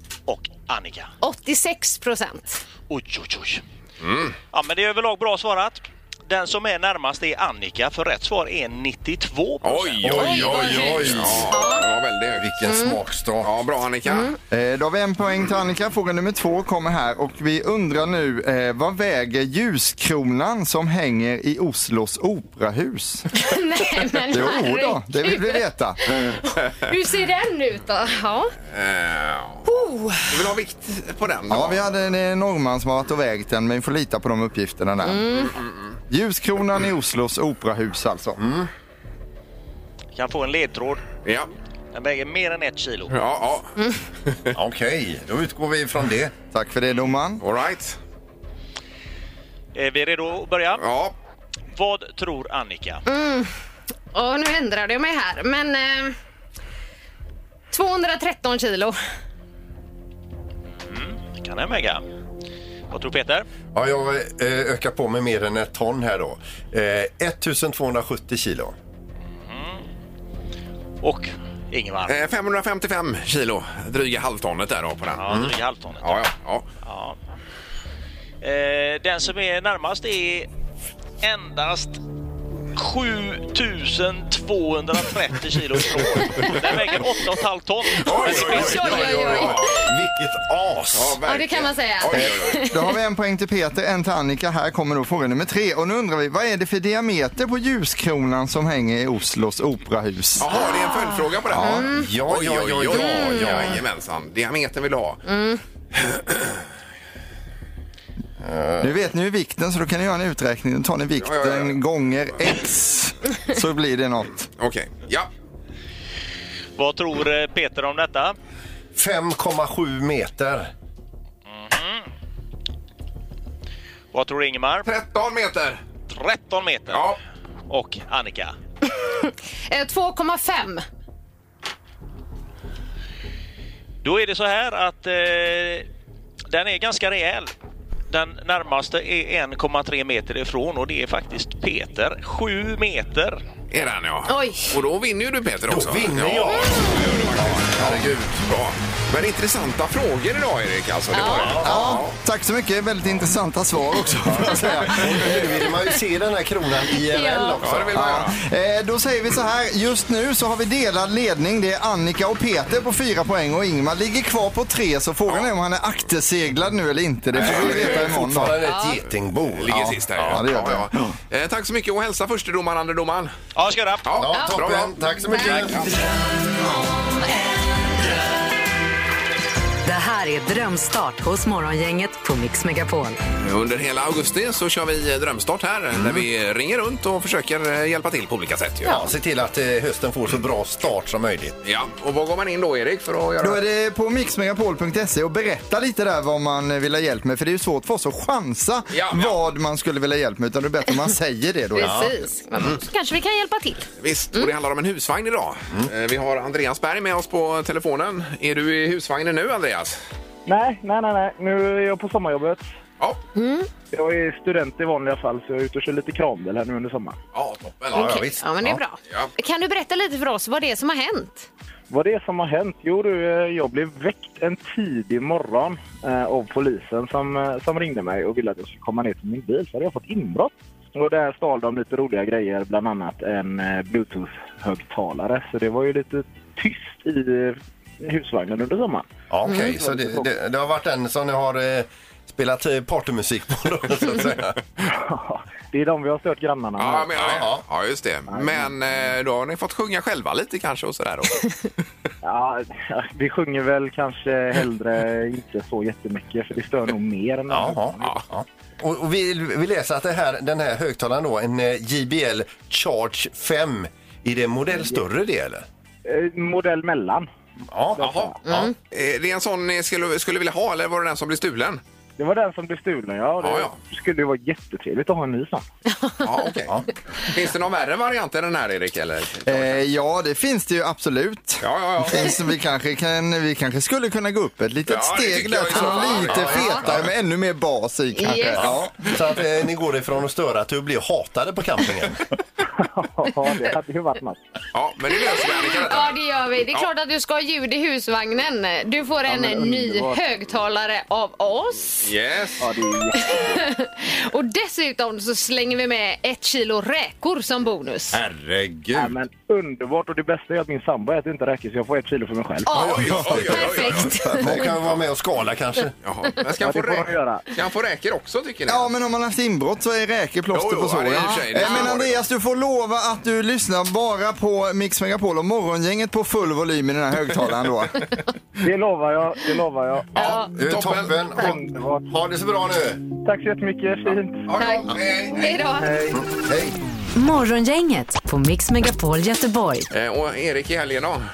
Och Annika? 86 procent. Oj, oj, oj. Ja, men det är överlag bra svarat. Den som är närmast är Annika, för rätt svar är 92 Oj, oj, oj, oj. Ja, det var väldigt högt. Vilken smakstart. Ja, bra Annika. Eh, då har vi en poäng till Annika. Fråga nummer två kommer här och vi undrar nu, eh, vad väger ljuskronan som hänger i Oslos operahus? Nej, men Jo, då, det vill herregud. vi veta. Hur ser den ut då? Ja. Eh, Oh. Du vill ha vikt på den? Ja, vi hade en eh, norrman som har varit och vägt den, men vi får lita på de uppgifterna där. Mm. Ljuskronan i Oslos operahus alltså. Kan få en ledtråd. Ja, Den väger mer än ett kilo. ja, Mm. ja. Okej, då utgår vi från det. Tack för det domaren. All right. Är vi redo att börja? Ja. Vad tror Annika? Och nu ändrade jag mig här, men... Eh, 213 kilo. Kan den väga? Vad tror Peter? Ja, jag eh, ökar på med mer än ett ton här då. Eh, 1270 kilo. Och Ingvar? Eh, 555 kilo, dryga halvtonnet där då på den. Ja, Ja, dryga halvtonet. ja, ja. Ja. Eh, den som är närmast är endast 7230 kilo ifrån. Den väger 8,5 ton. Oj, oj, oj, Oj, oj, oj. Vilket as! Ja, det kan man säga. Oj, oj, oj. Då har vi en poäng till Peter, en till Annika. Här kommer då fråga nummer tre. Och nu undrar vi, vad är det för diameter på ljuskronan som hänger i Oslos operahus? Jaha, det är en följdfråga på den? Ja, ja, ja, ja, ja, ja. Jajamensan. Diametern vill du ha. Nu vet ni ju vikten, så då kan ni göra en uträkning. Då tar ni vikten Ja, ja, ja. gånger x, så blir det något. Okej, ja. Vad tror eh, Peter om detta? 5,7 meter. Vad tror Ingemar? 13 meter. 13 meter. Ja. Och Annika? Eh, 2,5. Då är det så här att eh, den är ganska rejäl. Den närmaste är 1,3 meter ifrån och det är faktiskt Peter. 7 meter. Är den ja. Oj. Och då vinner ju du Peter också. vinner jag. Herregud. Bra. Men intressanta frågor idag Erik alltså. Det var det. Ja, tack så mycket. Väldigt intressanta svar också. får jag säga. Nu vill man ju se den här kronan IRL Ja. också. Ja, det vill man göra. Eh, Då säger vi så här, just nu så har vi delad ledning. Det är Annika och Peter på fyra poäng och Ingmar ligger kvar på tre. Så frågan är om han är akterseglad nu eller inte. Det får vi veta imorgon då. Fortfarande ett getingbo. Ligger sist här. ja, det gör det. ja. Eh, tack så mycket och hälsa förstedomaren, underdomaren. Ja, jag ska göra. Ja, bra, bra. toppen. Tack så mycket. Det här är Drömstart hos Morgongänget på Mix Megapol. Under hela augusti så kör vi eh, drömstart här Mm. där vi ringer runt och försöker eh, hjälpa till på olika sätt. Ju. Ja, se till att eh, hösten får så bra start som möjligt. Ja, och vad går man in då Erik för att göra? Då är det på mixmegapol.se och berätta lite där vad man eh, vill ha hjälp med. För det är ju svårt för oss att chansa Ja, ja. vad man skulle vilja ha hjälp med. Utan det är bättre om man säger det då. Precis. Så kanske vi kan hjälpa till. Visst, Mm. och det handlar om en husvagn idag. Eh, Vi har Andreas Berg med oss på telefonen. Är du i husvagnen nu Andreas? Nej, nej, nej, nej. Nu är jag på sommarjobbet. Ja, Mm. Jag är student i vanliga fall så jag är ute och kör lite kranbil här nu under sommaren. ja toppen. Ja, ja, Okej. visst. Ja, men det är bra. Ja. Kan du berätta lite för oss vad det är som har hänt? Vad det är som har hänt? Jo du, eh, jag blev väckt en tidig morgon eh, av polisen som, eh, som ringde mig och ville att jag skulle komma ner till min bil så hade jag fått inbrott. Och där stal de lite roliga grejer, bland annat en eh, bluetooth-högtalare. Så det var ju lite tyst i eh, husvagnen under sommaren. Ja, Okej, så det, det, det har varit den som ni har eh, spelat eh, partymusik på då, så att säga. det är de vi har stört grannarna Ja, jag med. menar det. Ja, Ja, just det. Men eh, då har ni fått sjunga själva lite kanske och sådär då. Ja, vi sjunger väl kanske hellre inte så jättemycket för det stör nog mer än Jaha, ja. Och, och vi, vi läser att det här, den här högtalaren då, en eh, JBL Charge 5, är det en modell större det eller? Eh, Modell mellan. Ja, jaha. Ja. Eh, Det är en sån ni skulle, skulle vilja ha eller var det den som blev stulen? Det var den som blev stulen, ja. Det Ja, ja. skulle ju vara jättetrevligt att ha en ny sån. Ja, okej. Finns det någon värre variant än den här Erik? Eller? Ja, Eh, ja, det finns det ju absolut. ja, ja. Finns, vi, kanske kan, vi kanske skulle kunna gå upp ett litet Ja, det steg tycker där jag i till så något fall. lite Ja, ja, fetare med ännu mer bas i kanske. Yes. Ja. Så att eh, ni går ifrån att störa till att bli hatade på campingen. Ja, det hade ju varit något. Ja, men det löser vi Annika Ja, detta. det gör vi. Det är klart att du ska ha ljud i husvagnen. Du får en men ny underbart. högtalare av oss. Yes. Ja, det är jätte- Och dessutom så slänger vi med ett kilo räkor som bonus. Herregud. ja, men underbart och det bästa är att min sambo äter inte räkor så jag får ett kilo för mig själv. Ja, Oj, oj, oj, oj, oj. perfekt. Man kan vara med och skala kanske. Jaha. Men ska han få Ja, det får han rä- göra. ska han få räkor också tycker ni? Ja, men om man haft inbrott så är räkor plåster Jo, jo, på ja, såren. det är i och för sig, det Eh, Men förstår Andreas, du får lova att du lyssnar bara på Mix Megapol och Morgongänget på full volym i den här högtalaren då. Det lovar jag, det lovar jag. Ja. Du, toppen. Underbart. Ha, ha det så bra nu. Tack så jättemycket, fint. Ja, Eh, Tack. ja, hej, hej. Hej då. Hej. Morgongänget på Mix Megapol Göteborg. Eh, Och Erik i helgen då?